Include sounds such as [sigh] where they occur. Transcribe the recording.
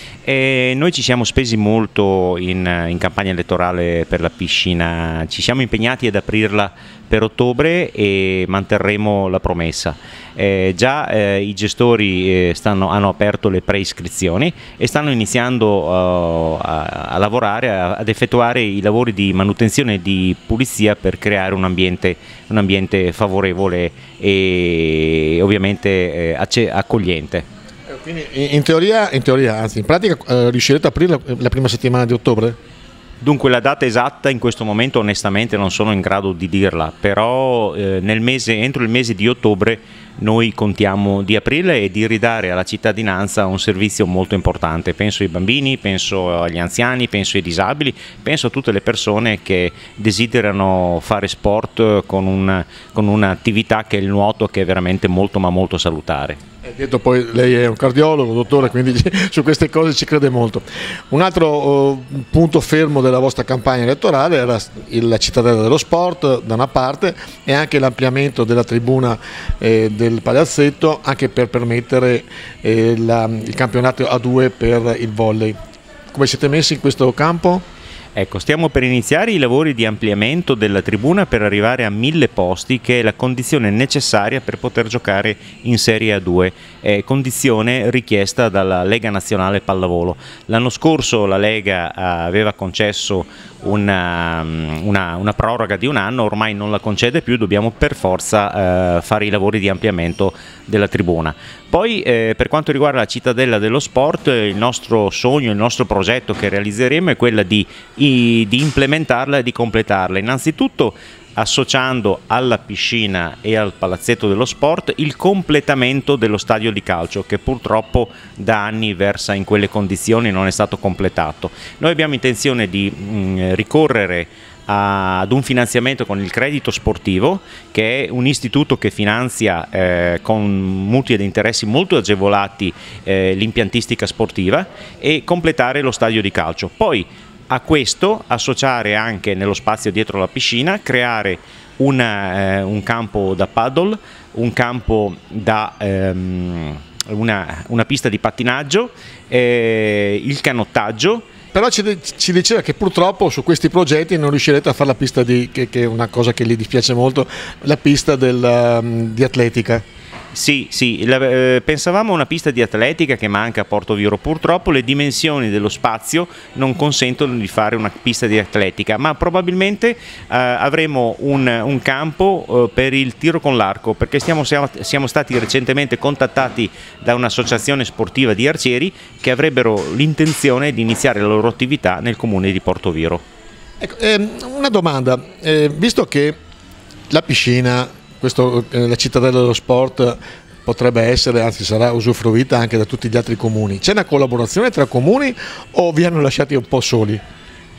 E noi ci siamo spesi molto in, in, campagna elettorale per la piscina, ci siamo impegnati ad aprirla per ottobre e manterremo la promessa. Eh, già eh, i gestori eh, stanno, hanno aperto le preiscrizioni e stanno iniziando uh, a, a, lavorare, a, ad effettuare i lavori di manutenzione e di pulizia per creare un ambiente, un ambiente favorevole e ovviamente eh, accogliente. Quindi in teoria, in teoria, anzi in pratica eh, riuscirete ad aprire la, la prima settimana di ottobre? Dunque la data esatta in questo momento onestamente non sono in grado di dirla, però eh, mese, entro il mese di ottobre noi contiamo di aprirle e di ridare alla cittadinanza un servizio molto importante. Penso ai bambini, penso agli anziani, penso ai disabili, penso a tutte le persone che desiderano fare sport con, un, con un'attività che è il nuoto che è veramente molto ma molto salutare. E detto poi lei è un cardiologo, dottore, quindi [laughs] su queste cose ci crede molto. Un altro uh, punto fermo della vostra campagna elettorale era la cittadella dello sport da una parte e anche l'ampliamento della tribuna eh, del palazzetto anche per permettere eh, la, il campionato a due per il volley. Come siete messi in questo campo? Ecco, stiamo per iniziare i lavori di ampliamento della tribuna per arrivare a mille posti, che è la condizione necessaria per poter giocare in Serie A2, è condizione richiesta dalla Lega Nazionale Pallavolo. L'anno scorso la Lega eh, aveva concesso una, una, una, proroga di un anno, ormai non la concede più, dobbiamo per forza eh, fare i lavori di ampliamento della tribuna. Poi eh, per quanto riguarda la cittadella dello sport, il nostro sogno, il nostro progetto che realizzeremo è quello di, di implementarla e di completarla. Innanzitutto associando alla piscina e al palazzetto dello sport il completamento dello stadio di calcio che purtroppo da anni versa in quelle condizioni e non è stato completato. Noi abbiamo intenzione di mh, mm, ricorrere ad un finanziamento con il credito sportivo che è un istituto che finanzia eh, con mutui ed interessi molto agevolati eh, l'impiantistica sportiva e completare lo stadio di calcio. Poi a questo associare anche nello spazio dietro la piscina, creare una, eh, un campo da paddle, un campo da ehm, una, una, pista di pattinaggio, eh, il canottaggio. Però ci, ci, diceva che purtroppo su questi progetti non riuscirete a fare la pista di, che, che, è una cosa che gli dispiace molto, la pista del, um, di atletica. Sì, sì, la, eh, pensavamo a una pista di atletica che manca a Porto Viro, purtroppo le dimensioni dello spazio non consentono di fare una pista di atletica, ma probabilmente eh, avremo un, un campo eh, per il tiro con l'arco, perché stiamo, siamo, siamo, stati recentemente contattati da un'associazione sportiva di arcieri che avrebbero l'intenzione di iniziare la loro attività nel comune di Porto Viro. Ecco, ehm, una domanda, eh, visto che la piscina questo, eh, la cittadella dello sport potrebbe essere, anzi sarà usufruita anche da tutti gli altri comuni. C'è una collaborazione tra comuni o vi hanno lasciati un po' soli?